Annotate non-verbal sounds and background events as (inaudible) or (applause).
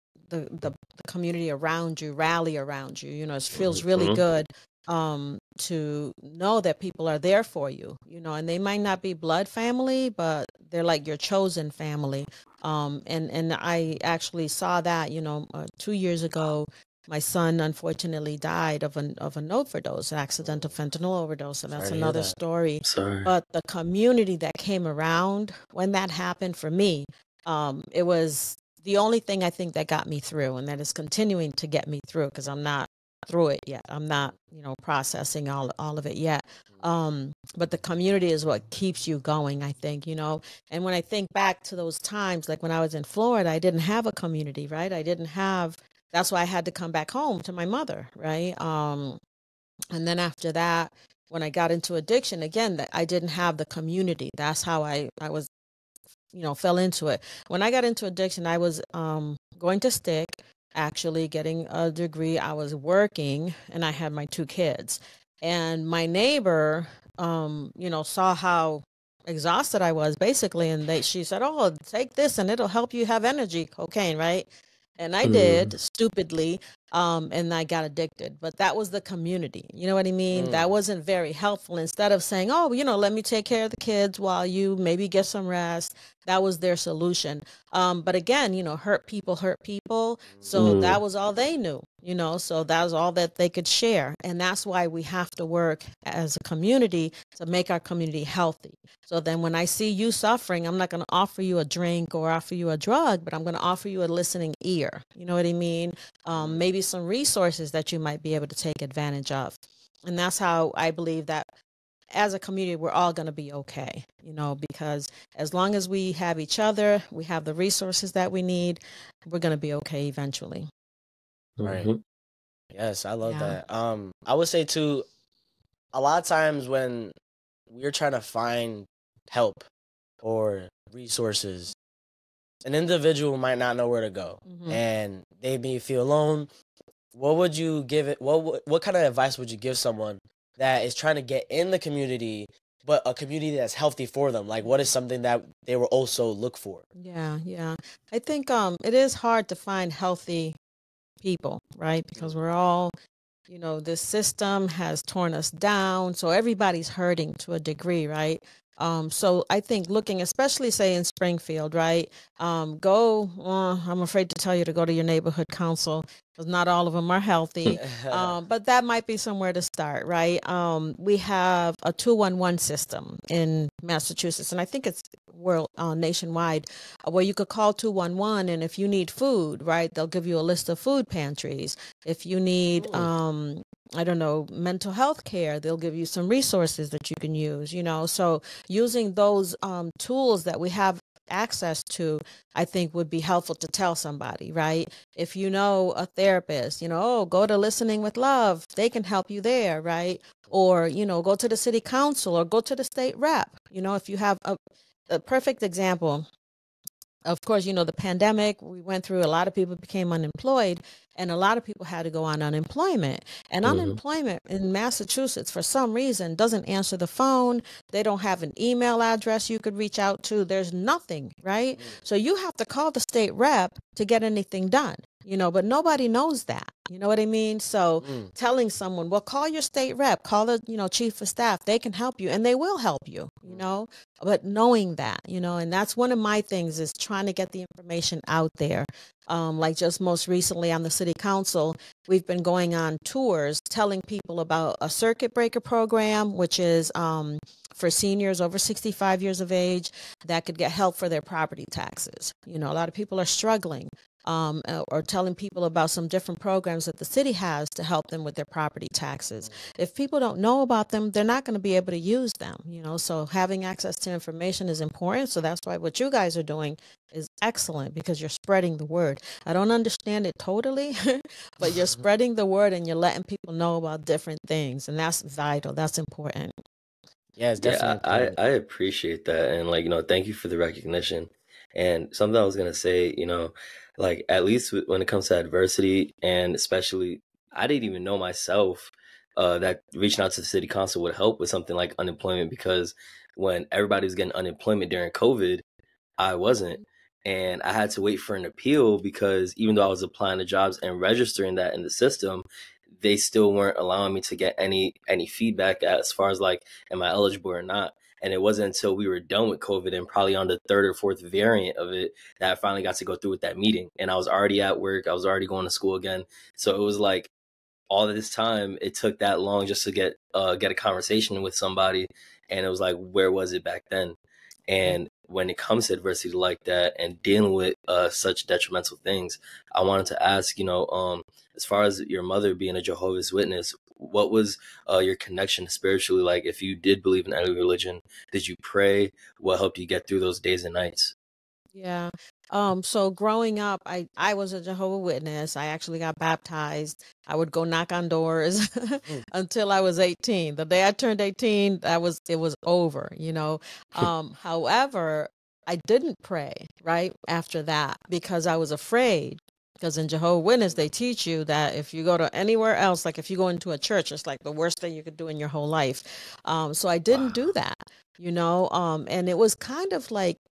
the, the the community around you rally around you. You know, it feels really Mhm. good um, to know that people are there for you. You know, and they might not be blood family, but they're like your chosen family. Um, and and I actually saw that. You know, uh, two years ago. My son unfortunately died of an of an overdose, an accidental fentanyl overdose, and that's another that. story Sorry. but the community that came around when that happened for me um, it was the only thing i think that got me through and that is continuing to get me through because i'm not through it yet. I'm not you know processing all, all of it yet. Um, but the community is what keeps you going i think you know? And when i think back to those times like when i was in florida i didn't have a community right? I didn't have that's why i had to come back home to my mother right? Um, and then after that when I got into addiction again that I didn't have the community. That's how I I was you know fell into it. When I got into addiction, I was um going to stick actually getting a degree. I was working and I had my two kids. And my neighbor um you know saw how exhausted I was basically and they she said, "Oh, take this and it'll help you have energy, cocaine, right?" And I Mm. did stupidly um, and I got addicted. But that was the community. You know what I mean? Mm. That wasn't very helpful. Instead of saying, oh, you know, let me take care of the kids while you maybe get some rest, that was their solution. Um, but again, you know, hurt people hurt people. So Mm. that was all they knew, you know, so that was all that they could share. And that's why we have to work as a community to make our community healthy. So then when I see you suffering, I'm not going to offer you a drink or offer you a drug, but I'm going to offer you a listening ear. You know what I mean? Um, maybe some resources that you might be able to take advantage of. And that's how I believe that as a community, we're all going to be okay, you know, because as long as we have each other, we have the resources that we need, we're going to be okay eventually. Right. Mhm. Yes, I love Yeah. that. Um, I would say too, a lot of times when we're trying to find help or resources, an individual might not know where to go, Mhm. and they may feel alone. What would you give it? What what kind of advice would you give someone that is trying to get in the community, but a community that's healthy for them? Like, what is something that they will also look for? Yeah, yeah. I think um it is hard to find healthy people, right? Because we're all, you know, this system has torn us down, so everybody's hurting to a degree, right? Um, so I think looking, especially say in Springfield, right? Um, go. Uh, I'm afraid to tell you to go to your neighborhood council because not all of them are healthy. (laughs) um, but that might be somewhere to start, right? Um, we have a 211 system in Massachusetts, and I think it's world uh, nationwide, uh, where you could call 211, and if you need food, right, they'll give you a list of food pantries. If you need, um, I don't know, mental health care, they'll give you some resources that you can use, you know. So using those um, tools that we have access to, I think would be helpful to tell somebody, right? If you know a therapist, you know, oh, go to Listening with Love, they can help you there, right? Or, you know, go to the city council or go to the state rep. You know, if you have a, a perfect example, of course, you know, the pandemic we went through, a lot of people became unemployed and a lot of people had to go on unemployment. And Mhm. unemployment in Massachusetts, for some reason, doesn't answer the phone. They don't have an email address you could reach out to. There's nothing, right? So you have to call the state rep to get anything done, you know, but nobody knows that. You know what I mean? So Mm. telling someone, well, call your state rep, call the, you know, chief of staff. They can help you and they will help you, you Mm. know, but knowing that, you know, and that's one of my things is trying to get the information out there. Um, like just most recently on the city council, we've been going on tours telling people about a circuit breaker program, which is um, for seniors over 65 years of age that could get help for their property taxes. You know, a lot of people are struggling um, uh, or telling people about some different programs that the city has to help them with their property taxes. If people don't know about them, they're not going to be able to use them, you know. So having access to information is important. So that's why what you guys are doing is excellent because you're spreading the word. I don't understand it totally, (laughs) but you're (laughs) spreading the word and you're letting people know about different things, and that's vital. That's important. Yeah, it's Yeah, definitely. I. I appreciate that. And like, you know, thank you for the recognition. And something I was gonna say, you know, like at least when it comes to adversity and especially I didn't even know myself uh that reaching out to the city council would help with something like unemployment because when everybody was getting unemployment during COVID, I wasn't. And I had to wait for an appeal because even though I was applying to jobs and registering that in the system, they still weren't allowing me to get any any feedback as far as like am I eligible or not. And it wasn't until we were done with COVID and probably on the third or fourth variant of it that I finally got to go through with that meeting. And I was already at work. I was already going to school again. So it was like all this time it took that long just to get uh get a conversation with somebody. And it was like, where was it back then? And when it comes to adversity like that and dealing with uh, such detrimental things, I wanted to ask, you know, um, as far as your mother being a Jehovah's Witness, what was uh, your connection spiritually like? If you did believe in any religion, did you pray? What helped you get through those days and nights? Yeah. Um, so growing up, I, I was a Jehovah Witness. I actually got baptized. I would go knock on doors (laughs) until I was 18. The day I turned 18, that was it was over, you know. (laughs) Um, however, I didn't pray right after that because I was afraid. Because in Jehovah Witness, they teach you that if you go to anywhere else, like if you go into a church, it's like the worst thing you could do in your whole life. Um, so I didn't do that, you know. Um, and it was kind of like